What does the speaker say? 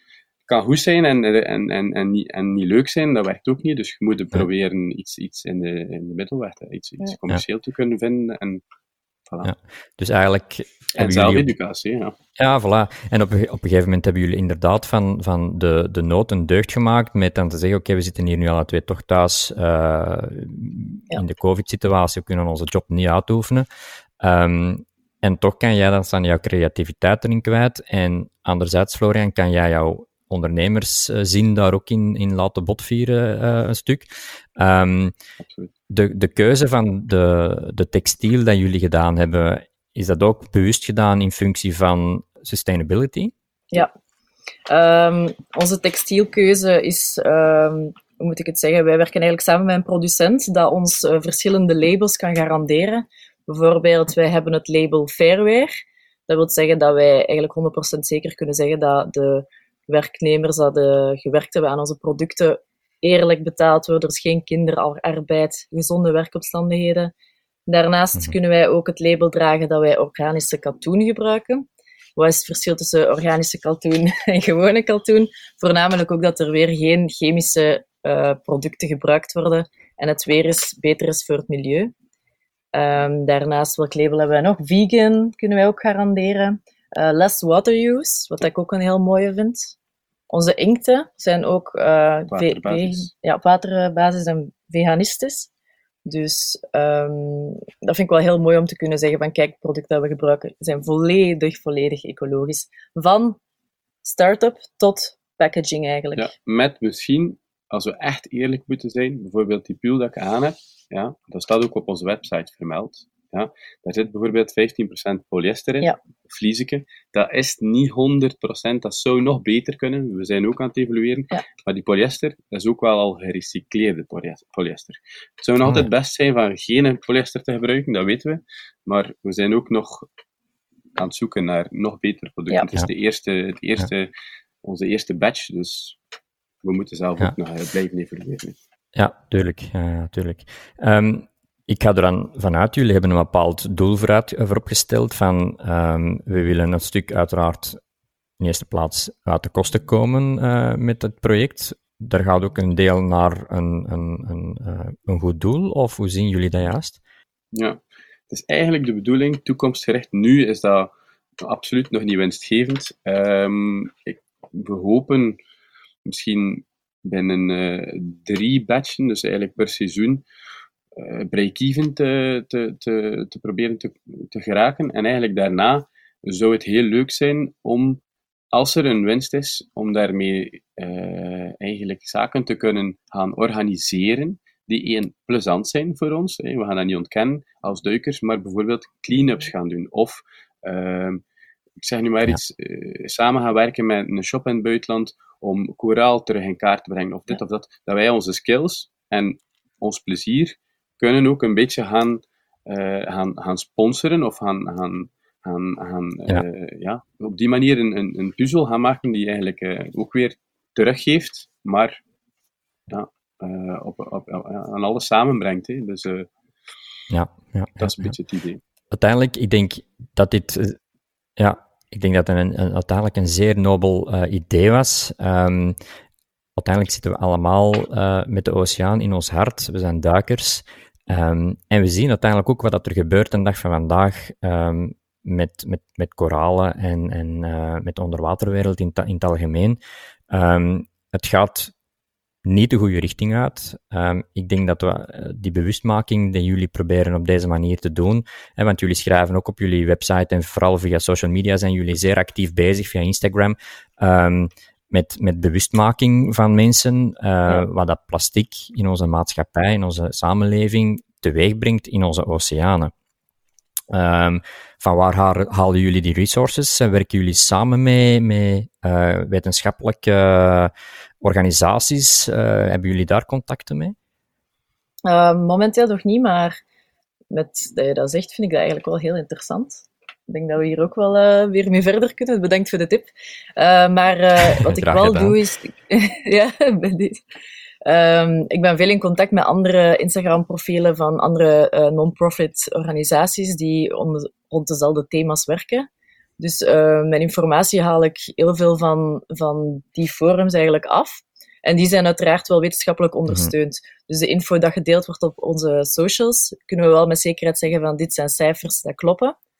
kan goed zijn en, en, en, en, niet, en niet leuk zijn, dat werkt ook niet. Dus je moet proberen iets, iets in, de, in de middelweg, iets, iets commercieel te kunnen vinden. En, voilà. ja. Dus eigenlijk... En zelfeducatie, ja. Ja, voilà. En op, op een gegeven moment hebben jullie inderdaad van, van de, de nood een deugd gemaakt met dan te zeggen, oké, we zitten hier nu alle twee toch thuis uh, in de covid-situatie, we kunnen onze job niet uitoefenen. Um, en toch kan jij dan staan jouw creativiteit erin kwijt. En anderzijds, Florian, kan jij jouw ondernemerszin daar ook in, in laten botvieren uh, een stuk. Um, de, de keuze van de, de textiel dat jullie gedaan hebben, is dat ook bewust gedaan in functie van sustainability? Ja. Um, onze textielkeuze is, um, hoe moet ik het zeggen, wij werken eigenlijk samen met een producent dat ons uh, verschillende labels kan garanderen. Bijvoorbeeld, wij hebben het label Fairwear. Dat wil zeggen dat wij eigenlijk 100% zeker kunnen zeggen dat de werknemers dat de, gewerkt hebben aan onze producten eerlijk betaald worden. Er is geen kinderarbeid, gezonde werkomstandigheden. Daarnaast mhm. kunnen wij ook het label dragen dat wij organische katoen gebruiken. Wat is het verschil tussen organische katoen en gewone katoen? Voornamelijk ook dat er weer geen chemische uh, producten gebruikt worden en het weer is, beter is voor het milieu. Um, daarnaast, welk label hebben wij nog? Vegan kunnen wij ook garanderen. Uh, less water use, wat ik ook een heel mooie vind. Onze inkten zijn ook uh, waterbasis. ja, op waterbasis en veganistisch. Dus um, dat vind ik wel heel mooi om te kunnen zeggen van kijk, producten dat we gebruiken zijn volledig, volledig ecologisch. Van start-up tot packaging eigenlijk. Ja, met misschien, als we echt eerlijk moeten zijn, bijvoorbeeld die pul dat ik aan heb, ja, dat staat ook op onze website vermeld. Ja, daar zit bijvoorbeeld 15% polyester in, ja. Dat is niet 100%, dat zou nog beter kunnen. We zijn ook aan het evalueren. Ja. Maar die polyester, dat is ook wel al gerecycleerde polyester. Het zou nog altijd best zijn van geen polyester te gebruiken, dat weten we. Maar we zijn ook nog aan het zoeken naar nog betere producten. Het is de eerste, het eerste, onze eerste batch, dus we moeten zelf ook nog eh, blijven evalueren. Ja, tuurlijk. Ja, tuurlijk. Um, ik ga er dan vanuit, jullie hebben een bepaald doel vooruit, eh, vooropgesteld van um, we willen een stuk uiteraard in eerste plaats uit de kosten komen uh, met het project. Daar gaat ook een deel naar een, een, een, uh, een goed doel, of hoe zien jullie dat juist? Ja, het is eigenlijk de bedoeling, toekomstgericht nu is dat absoluut nog niet winstgevend. Um, ik, we hopen misschien binnen uh, drie batchen, dus eigenlijk per seizoen, break-even te, te, te, te proberen te, te geraken. En eigenlijk daarna zou het heel leuk zijn om, als er een winst is, om daarmee uh, eigenlijk zaken te kunnen gaan organiseren die één plezant zijn voor ons. Hè. We gaan dat niet ontkennen als duikers, maar bijvoorbeeld clean-ups gaan doen. Of uh, ik zeg nu maar iets, samen gaan werken met een shop in het buitenland om koraal terug in kaart te brengen, of dit of dat, dat wij onze skills en ons plezier kunnen ook een beetje gaan, gaan, gaan sponsoren of gaan, gaan, gaan, gaan ja. ja. op die manier een, een, een puzzel gaan maken die eigenlijk ook weer teruggeeft, maar ja, uh, op, op, aan alles samenbrengt. Hè. Dus ja, ja, dat is een beetje het idee. Uiteindelijk, ik denk dat dit, eh, ja, ik denk dat het een, een, uiteindelijk een zeer nobel idee was. Um, uiteindelijk zitten we allemaal met de oceaan in ons hart. We zijn duikers. Um, en we zien uiteindelijk ook wat dat er gebeurt een dag van vandaag um, met, met, met koralen en, en met de onderwaterwereld in, in het algemeen. het gaat niet de goede richting uit. Ik denk dat we eh, die bewustmaking die jullie proberen op deze manier te doen, hè, want jullie schrijven ook op jullie website en vooral via social media zijn jullie zeer actief bezig via Instagram met, met bewustmaking van mensen, uh, wat dat plastic in onze maatschappij, in onze samenleving teweeg brengt in onze oceanen. Um, van waar halen jullie die resources? Werken jullie samen mee met uh, wetenschappelijke organisaties? Uh, hebben jullie daar contacten mee? Momenteel nog niet, maar met dat je dat zegt, vind ik dat eigenlijk wel heel interessant. Ik denk dat we hier ook wel uh, weer mee verder kunnen. Bedankt voor de tip. maar wat ik wel doe is... ja, ben dit. Um, ik ben veel in contact met andere Instagram-profielen van andere non-profit organisaties die rond dezelfde thema's werken. Dus mijn informatie haal ik heel veel van, van die forums eigenlijk af. En die zijn uiteraard wel wetenschappelijk mhm. ondersteund. Dus de info dat gedeeld wordt op onze socials, kunnen we wel met zekerheid zeggen van dit zijn cijfers dat kloppen.